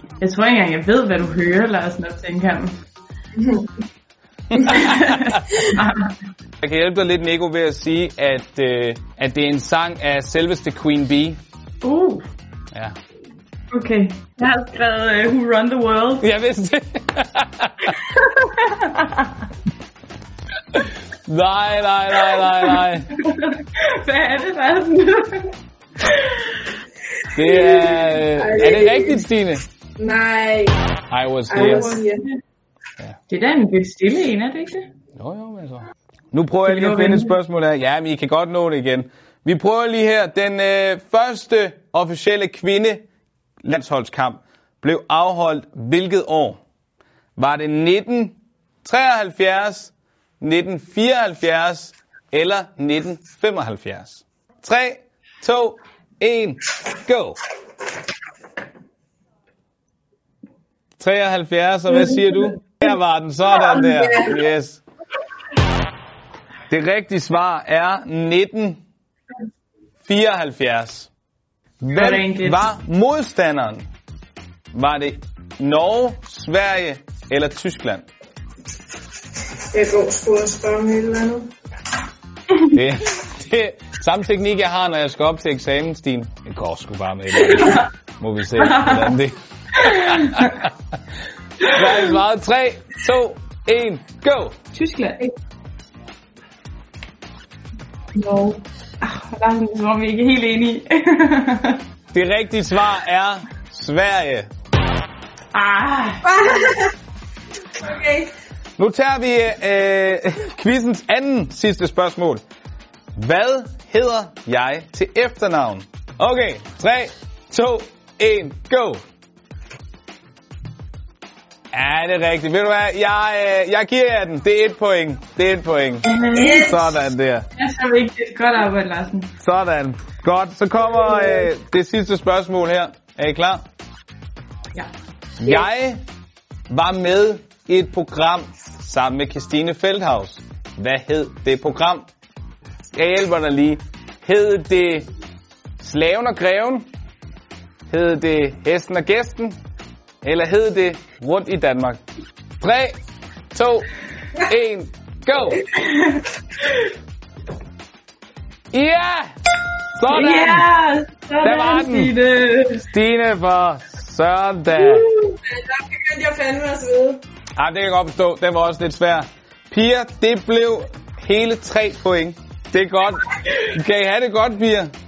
jeg tror ikke engang, jeg ved, hvad du hører, Larsen, op til en kamp. Ah, Jeg kan hjælpe dig lidt, Nico, ved at sige, at, øh, at det er en sang af selveste Queen Bee. Uh, Ja. okay. Jeg har skrevet uh, Who Run the World. Jeg vidste det. nej, nej, nej, nej, nej. Hvad er det, Larsen? Det er... Øh, er det rigtigt, Stine? nej. I was Ej, here. hvor siger jeg. det er da en lidt stille en, er det ikke det? Jo, jo, men altså. så. Nu prøver jeg vi lige at nå finde et den? spørgsmål her. Ja, men I kan godt nå det igen. Vi prøver lige her. Den øh, første officielle kvinde landsholdskamp blev afholdt hvilket år? Var det 1973, 1974 eller 1975? 3, 2, 1, go! 73, og hvad siger du? Der var den sådan der. Yes. Det rigtige svar er 1974. Sådan Hvem gæt. var modstanderen? Var det Norge, Sverige eller Tyskland? Jeg går sgu og spørger om et eller andet. Det, det er samme teknik, jeg har, når jeg skal op til eksamen, Stine. Det går sgu bare med det. Må vi se, hvordan det... Der er svaret 3, 2, 1, go! Tyskland, ikke? Jo. Ah, Larsen, det er som om vi ikke er helt enige. Det rigtige svar er Sverige. Ah, okay. Nu tager vi øh, quizens anden sidste spørgsmål. Hvad hedder jeg til efternavn? Okay, 3, 2, 1, go! Ja, det er rigtigt. Ved du hvad? Jeg, øh, jeg giver jer den. Det er et point. Det er et point. Yes. Sådan der. det er så vigtigt. Godt arbejde, Larsen. Sådan. Godt. Så kommer øh, det sidste spørgsmål her. Er I klar? Ja. Jeg var med i et program sammen med Christine Feldhaus. Hvad hed det program? Jeg hjælper dig lige. Hed det Slaven og Greven? Hed det Hesten og Gæsten? Eller hed det Rundt i Danmark? 3, 2, 1, go! Ja! Sådan! Ja, sådan, Der var den. Stine. Stine for Søren da. Men der begyndte jeg fandme at svede. Ej, Ah, det kan jeg godt forstå. Den var også lidt svær. Pia, det blev hele tre point. Det er godt. Kan I have det godt, Pia?